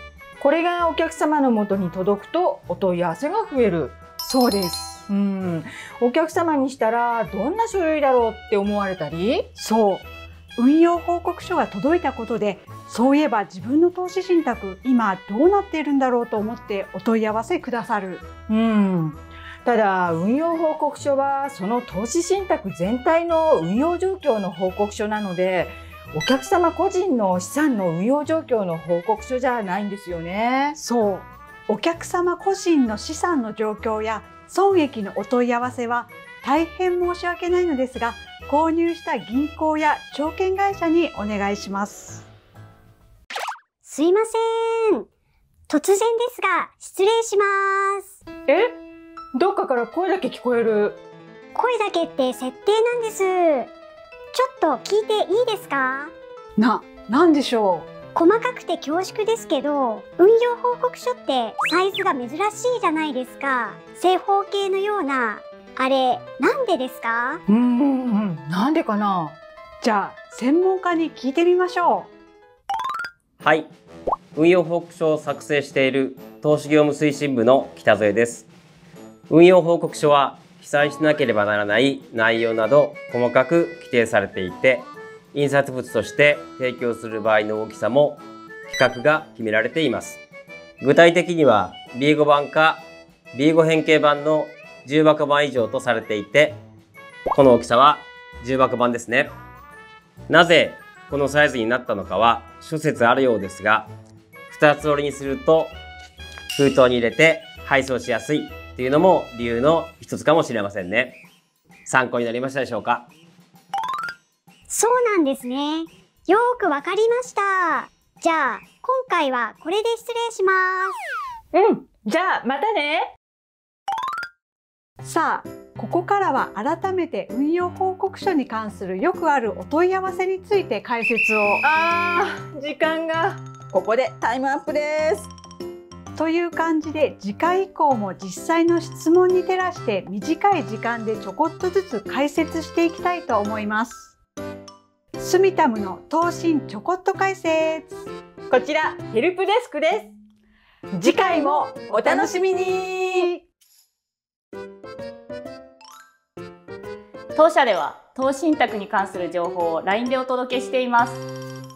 これがお客様のもとに届くとお問い合わせが増える。そうですうん。お客様にしたらどんな書類だろうって思われたり？そう。運用報告書が届いたことでそういえば自分の投資信託今どうなっているんだろうと思ってお問い合わせくださる。うん。ただ運用報告書はその投資信託全体の運用状況の報告書なのでお客様個人の資産の運用状況の報告書じゃないんですよね。そう。お客様個人の資産の状況や損益のお問い合わせは大変申し訳ないのですが購入した銀行や証券会社にお願いしますすいません。突然ですが、失礼します。え？どっかから声だけ聞こえる。声だけって設定なんです。ちょっと聞いていいですか？な、なんでしょ細かくて恐縮ですけど、運用報告書ってサイズが珍しいじゃないですか。正方形のような。あれ、なんでですか？うん。なんでかな？うじゃあ専門家に聞いてみましょはい運用報告書を作成している投資業務推進部の北添です運用報告書は記載しなければならない内容など細かく規定されていて印刷物として提供する場合の大きさも規格が決められています。具体的には B5 版か B5 変形版の重箱版以上とされていてこの大きさは重箱版ですね。なぜこのサイズになったのかは諸説あるようですが2つ折りにすると封筒に入れて配送しやすいっていうのも理由の一つかもしれませんね。参考になりましたでしょうか？そうなんですね。よーくわかりました。じゃあ、今回はこれで失礼します。うん。じゃあ、またね。うさあここからは改めて運用報告書に関するよくあるお問い合わせについて解説をあー、時間が。ここでタイムアップです。という感じで次回以降も実際の質問に照らして短い時間でちょこっとずつ解説していきたいと思います。スミタムの投信ちょこっと解説こちら、ヘルプデスクです。次回もお楽しみに当社では投資信託に関する情報を LINE でお届けしています